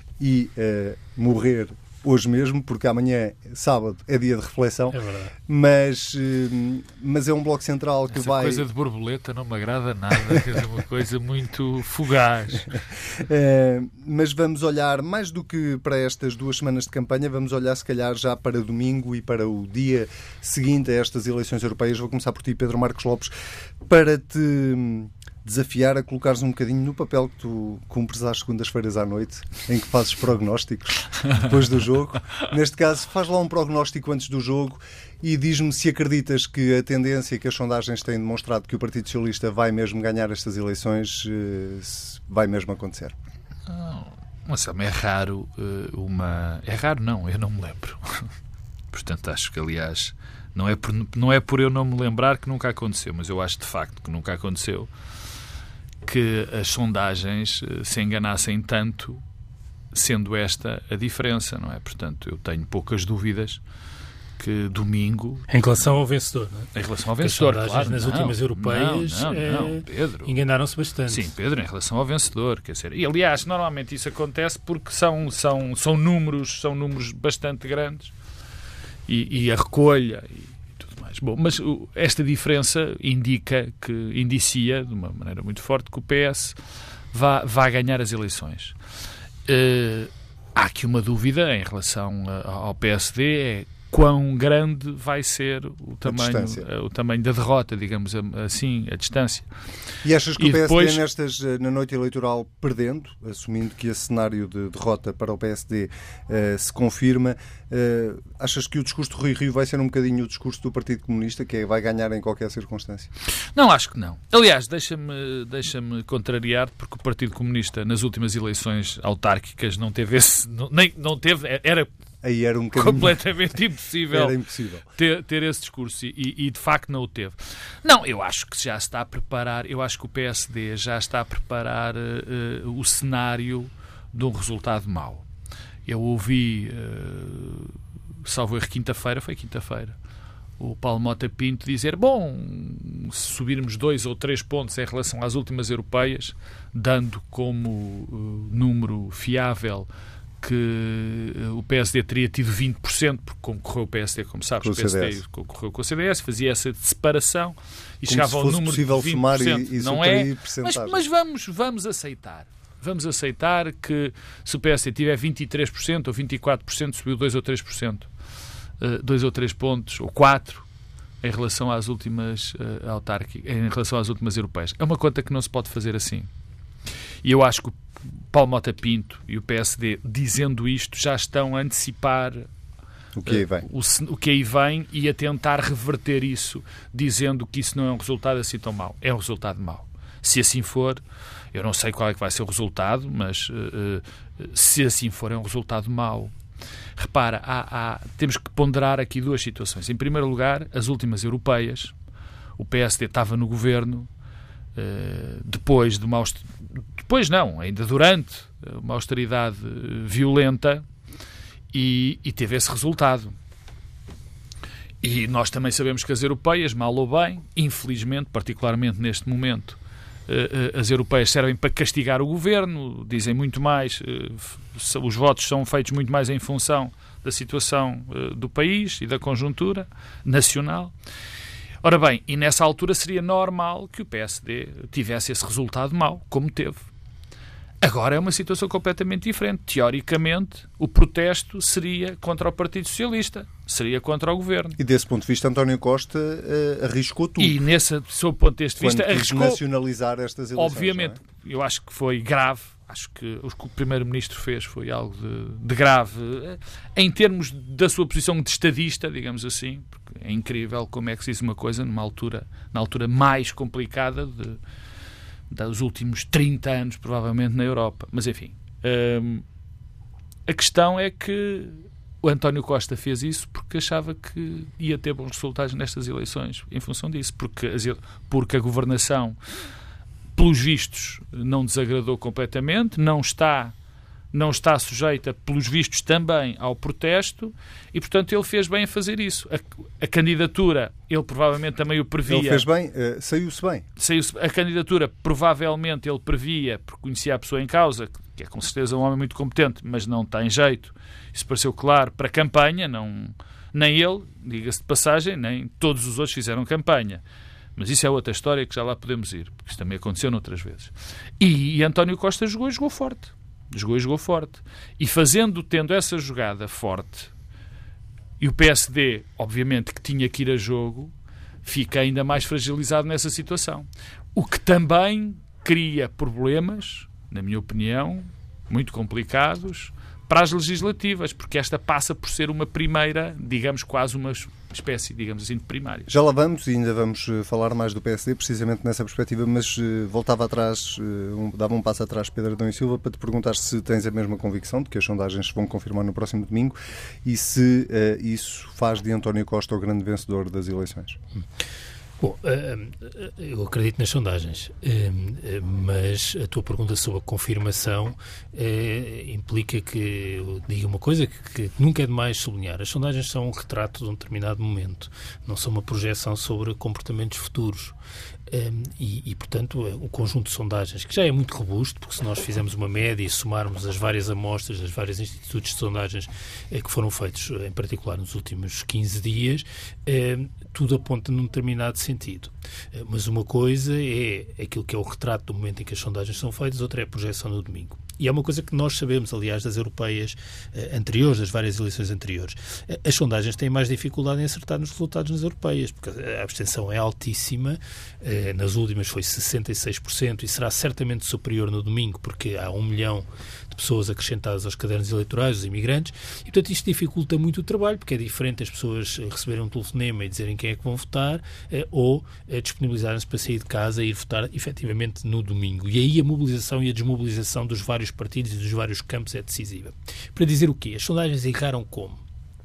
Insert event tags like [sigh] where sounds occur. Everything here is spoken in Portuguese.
e uh, morrer hoje mesmo, porque amanhã, sábado, é dia de reflexão. É verdade. Mas, eh, mas é um bloco central que Essa vai. coisa de borboleta não me agrada nada, quer dizer, uma coisa muito fugaz. É, [laughs] mas vamos olhar, mais do que para estas duas semanas de campanha, vamos olhar se calhar já para domingo e para o dia seguinte a estas eleições europeias. Vou começar por ti, Pedro Marcos Lopes, para te desafiar a colocares um bocadinho no papel que tu cumpres às segundas-feiras à noite, em que fazes prognósticos depois do jogo. Neste caso, faz lá um prognóstico antes do jogo e diz-me se acreditas que a tendência que as sondagens têm demonstrado que o Partido Socialista vai mesmo ganhar estas eleições eh, vai mesmo acontecer. Mas é raro uma. É raro, não, eu não me lembro. [laughs] Portanto, acho que, aliás, não é, por, não é por eu não me lembrar que nunca aconteceu, mas eu acho de facto que nunca aconteceu que as sondagens eh, se enganassem tanto, sendo esta a diferença, não é? Portanto, eu tenho poucas dúvidas que domingo. Em relação ao vencedor, não é? Em relação ao vencedor, as claro. nas não, últimas europeias não, não, não, Pedro. enganaram-se bastante. Sim, Pedro, em relação ao vencedor, quer dizer. E aliás, normalmente isso acontece porque são, são, são números, são números bastante grandes e, e a recolha e mais. Bom, mas esta diferença indica que indicia de uma maneira muito forte que o PS vai, vai ganhar as eleições. Uh, há aqui uma dúvida em relação ao PSD é quão grande vai ser o tamanho, eh, o tamanho da derrota, digamos assim, a distância. E achas que e o PSD depois... nestas, eh, na noite eleitoral perdendo, assumindo que esse cenário de derrota para o PSD uh, eh, se confirma, uh, achas que o discurso do Rui Rio vai ser um bocadinho o discurso do Partido Comunista, que é, vai ganhar em qualquer circunstância? Não, acho que não. Aliás, deixa-me deixa contrariar, porque o Partido Comunista nas últimas eleições autárquicas não teve esse, não, nem, não teve, era aí era um bocadinho... completamente [laughs] impossível, era impossível. Ter, ter esse discurso e, e, de facto não o teve. Não, eu acho que já está a preparar, eu acho que o PSD já está a preparar uh, o cenário de um resultado mau. Eu ouvi, uh, salvo erro, quinta-feira, foi quinta-feira, o Paulo Mota Pinto dizer: bom, se subirmos dois ou três pontos em relação às últimas europeias, dando como uh, número fiável que eh, o PSD teria tido 20%, porque concorreu o PSD, como sabes, com o PSD CDS. concorreu com o CDS, fazia essa separação e como chegava ao número possível de 20%. Somar e, e não é? Mas, mas, vamos, vamos aceitar. Vamos aceitar que se o PSD tiver 23% ou 24%, subiu 2 ou 3%, 2 eh, ou 3 pontos, ou 4, em relação às últimas uh, autárquicas, em relação às últimas europeias. É uma conta que não se pode fazer assim. E eu acho que o Paulo Mota Pinto e o PSD, dizendo isto, já estão a antecipar o que aí vem. O, o, que aí vem e a tentar reverter isso, dizendo que isso não é um resultado assim tão mau. É um resultado mau. Se assim for, eu não sei qual é que vai ser o resultado, mas uh, se assim for, é um resultado mau. Repara, há, há, temos que ponderar aqui duas situações. Em primeiro lugar, as últimas europeias, o PSD estava no governo depois de uma depois não, ainda durante uma austeridade violenta e, e teve esse resultado. E nós também sabemos que as europeias, mal ou bem, infelizmente, particularmente neste momento, eh, eh, as europeias servem para castigar o governo, dizem muito mais, eh, os votos são feitos muito mais em função da situação do país e da conjuntura nacional. Ora bem, e nessa altura seria normal que o PSD tivesse esse resultado mau, como teve. Agora é uma situação completamente diferente. Teoricamente, o protesto seria contra o Partido Socialista, seria contra o governo. E desse ponto de vista, António Costa uh, arriscou tudo. E nesse, o ponto de vista, arriscou. nacionalizar estas eleições. Obviamente, é? eu acho que foi grave. Acho que o que o Primeiro-Ministro fez foi algo de, de, grave em termos da sua posição de estadista, digamos assim, porque é incrível como é que se diz uma coisa numa altura, na altura mais complicada de dos últimos 30 anos, provavelmente, na Europa. Mas, enfim, hum, a questão é que o António Costa fez isso porque achava que ia ter bons resultados nestas eleições, em função disso, porque, porque a governação, pelos vistos, não desagradou completamente, não está não está sujeita, pelos vistos, também ao protesto e, portanto, ele fez bem a fazer isso. A, a candidatura, ele provavelmente também o previa. Ele fez bem, uh, saiu-se bem. Saiu a candidatura, provavelmente, ele previa, porque conhecia a pessoa em causa, que é com certeza um homem muito competente, mas não tem jeito. Isso pareceu claro para a campanha, não, nem ele, diga-se de passagem, nem todos os outros fizeram campanha. Mas isso é outra história que já lá podemos ir, porque isso também aconteceu noutras vezes. E, e António Costa jogou e jogou forte Jogou e jogou forte. E fazendo, tendo essa jogada forte, e o PSD, obviamente, que tinha que ir a jogo, fica ainda mais fragilizado nessa situação. O que também cria problemas, na minha opinião, muito complicados, para as legislativas, porque esta passa por ser uma primeira, digamos, quase uma espécie, digamos assim, de primária. Já lá vamos e ainda vamos eh, falar mais do PSD, precisamente nessa perspectiva, mas uh, voltava atrás, uh, um, dava um passo atrás, Pedro Adão e Silva, para te perguntar se tens a mesma convicção de que as sondagens vão confirmar no próximo domingo e se uh, isso faz de António Costa o grande vencedor das eleições. Hum. Bom, eh, eh, eu acredito nas sondagens, eh, mas a tua pergunta sobre a confirmação implica que eu diga uma coisa que, nunca é demais sublinhar. As sondagens são um retrato de um determinado momento, não são uma projeção sobre comportamentos futuros. Um, e, e, portanto, o conjunto de sondagens, que já é muito robusto, porque se nós fizermos uma média e somarmos as várias amostras das vários institutos de sondagens eh, que foram feitos, em particular nos últimos 15 dias, eh, tudo aponta num determinado sentido. Eh, mas uma coisa é aquilo que é o retrato do momento em que as sondagens são feitas, outra é a projeção no domingo. E é uma coisa que nós sabemos, aliás, das europeias eh, anteriores, das várias eleições anteriores. Eh, as sondagens têm mais dificuldade em acertar nos resultados nas europeias, porque a abstenção é altíssima. Nas últimas foi 66% e será certamente superior no domingo, porque há um milhão de pessoas acrescentadas aos cadernos eleitorais, os imigrantes, e portanto isto dificulta muito o trabalho, porque é diferente as pessoas receberem um telefonema e dizerem quem é que vão votar, ou disponibilizarem-se para sair de casa e ir votar efetivamente no domingo. E aí a mobilização e a desmobilização dos vários partidos e dos vários campos é decisiva. Para dizer o quê? As sondagens erraram como?